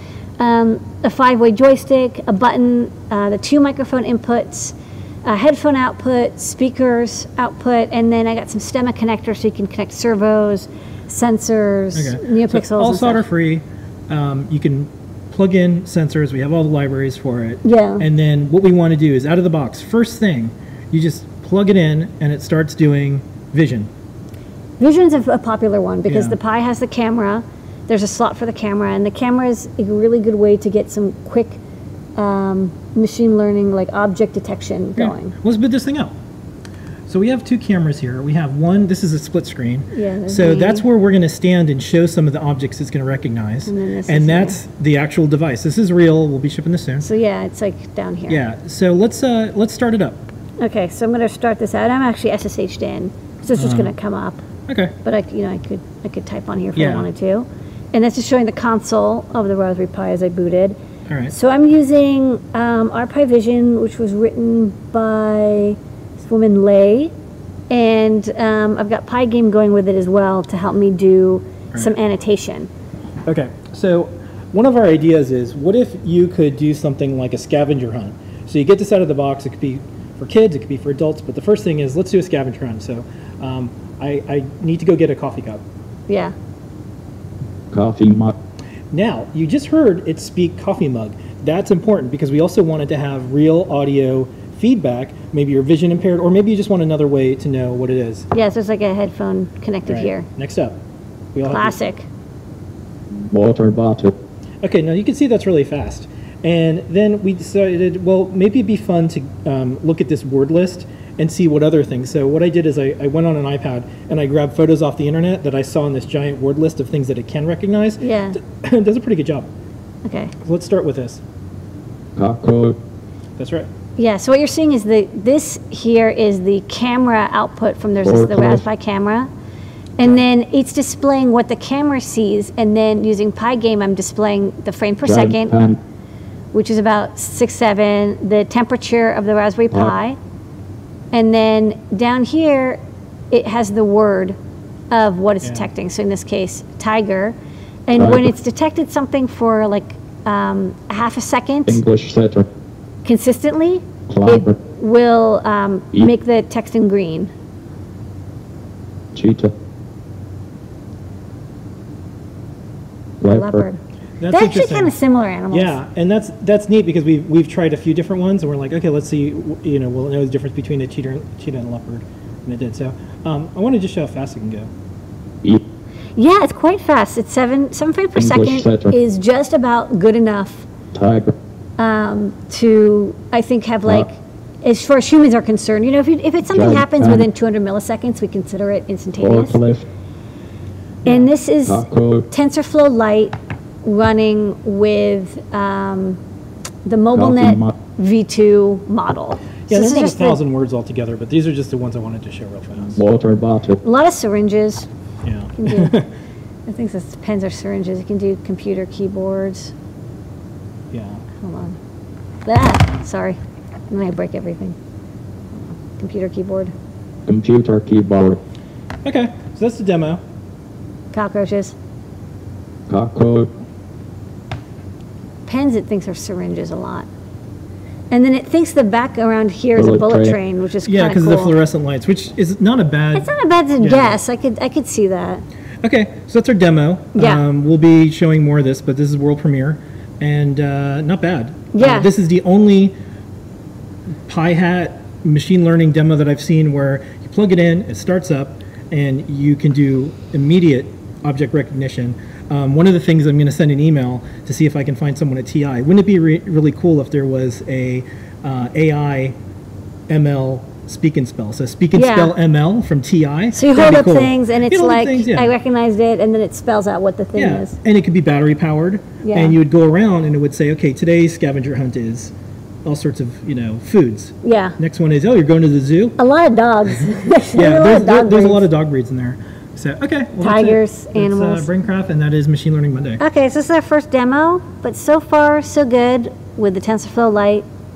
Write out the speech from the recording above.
Um, a five-way joystick, a button, uh, the two microphone inputs, a headphone output, speakers output, and then I got some stemma connectors so you can connect servos, sensors, Okay. neopixels. So all solder stuff. free. Um, you can plug in sensors. We have all the libraries for it. Yeah. And then what we want to do is out of the box, first thing, you just plug it in and it starts doing vision. Vision's a, a popular one because Yeah. the Pi has the camera. There's a slot for the camera, and the camera is a really good way to get some quick um, machine learning, like object detection Yeah. going. Let's boot this thing up. So we have two cameras here. We have one, this is a split screen. Yeah, So that's where we're going to stand and show some of the objects it's going to recognize. And And that's the actual device. This is real. We'll be shipping this soon. So yeah, it's like down here. Yeah. So let's uh, let's start it up. Okay, so I'm going to start this out. I'm actually SSH'd in, so it's just going to come up. Okay. But I, you know, I could I could type on here if Yeah. I wanted to, and that's just showing the console of the Raspberry Pi as I booted. All right. So I'm using um, RPi Vision, which was written by this woman Leigh, and um, I've got Pygame going with it as well to help me do some annotation. Okay, so one of our ideas is what if you could do something like a scavenger hunt? So you get this out of the box, it could be for kids, it could be for adults, but the first thing is let's do a scavenger hunt. So um, I, I need to go get a coffee cup. Yeah. Coffee mug. Now, you just heard it speak coffee mug. That's important because we also wanted to have real audio feedback. Maybe you're vision impaired, or maybe you just want another way to know what it is. Yeah, so there's like a headphone connected Right. here. Next up. We all have Classic. Water bottle. Okay, now you can see that's really fast. And then we decided, well, maybe it'd be fun to um, look at this word list and see what other things. So what I did is I, I went on an iPad and I grabbed photos off the internet that I saw in this giant word list of things that it can recognize. Yeah. It does a pretty good job. Okay. So let's start with this. Cockroach. That's right. Yeah, so what you're seeing is the, this here is the camera output from there's this, the Raspberry camera. And then it's displaying what the camera sees, and then using Pygame, I'm displaying the frame per giant second, pan. which is about six, seven, the temperature of the Raspberry Wow. Pi. And then down here, it has the word of what it's Yeah. detecting. So in this case, tiger. And when it's detected something for like um, half a second English setter. consistently, it will um, Eat. make the text in green. Cheetah. Leopard. That's They're actually kind of similar animals. Yeah, and that's that's neat because we've we've tried a few different ones, and we're like, okay, let's see, you know, we'll know the difference between a cheetah, cheetah and a leopard, and it did. So um, I want to just show how fast it can go. Yeah, it's quite fast. It's seven seven frames per English second setter. is just about good enough Tiger. um, to I think have like Wow. as far as humans are concerned. You know, if, you, if it something Giant happens fan. within 200 milliseconds, we consider it instantaneous. Forklift. And this is TensorFlow Lite running with um, the MobileNet mug. V2 model. Yeah, So there's this is about a just the- thousand words altogether, but these are just the ones I wanted to show real fast. Water bottle. a lot of syringes. Yeah. You do- I think this pens are syringes. You can do computer keyboards. Yeah. Hold on. That, sorry. I'm going to break everything. Computer keyboard. Computer keyboard. Okay, so that's the demo. Cockroaches. Cockroach. Pens it thinks are syringes a lot. And then it thinks the back around here is a Bullet bullet train. train, which is Yeah, kind because of of cool. the fluorescent lights, which is not a bad. it's not a bad Yeah. guess. I could I could see that. Okay, so that's our demo. Yeah. Um, we'll be showing more of this, but this is world premiere, and uh, not bad. Yeah. Uh, this is the only Pi Hat machine learning demo that I've seen where you plug it in, it starts up, and you can do immediate object recognition. Um, one of the things I'm going to send an email to see if I can find someone at TI. Wouldn't it be re- really cool if there was a uh, AI ML speak and spell? So speak and Yeah. spell ML from TI. So you That'd hold up cool. things and it's like things, yeah. I recognized it and then it spells out what the thing Yeah, is. and it could be battery powered. Yeah. And you would go around and it would say, okay, today's scavenger hunt is all sorts of, you know, foods. Yeah. Next one is, oh, you're going to the zoo. A lot of dogs. There's yeah, a lot there's, of there- dog there's a breeds. lot of dog breeds in there. So, okay. well. Tigers, animals. Uh, Braincraft, and that is Machine Learning Monday. Okay, so this is our first demo, but so far so good with the TensorFlow Lite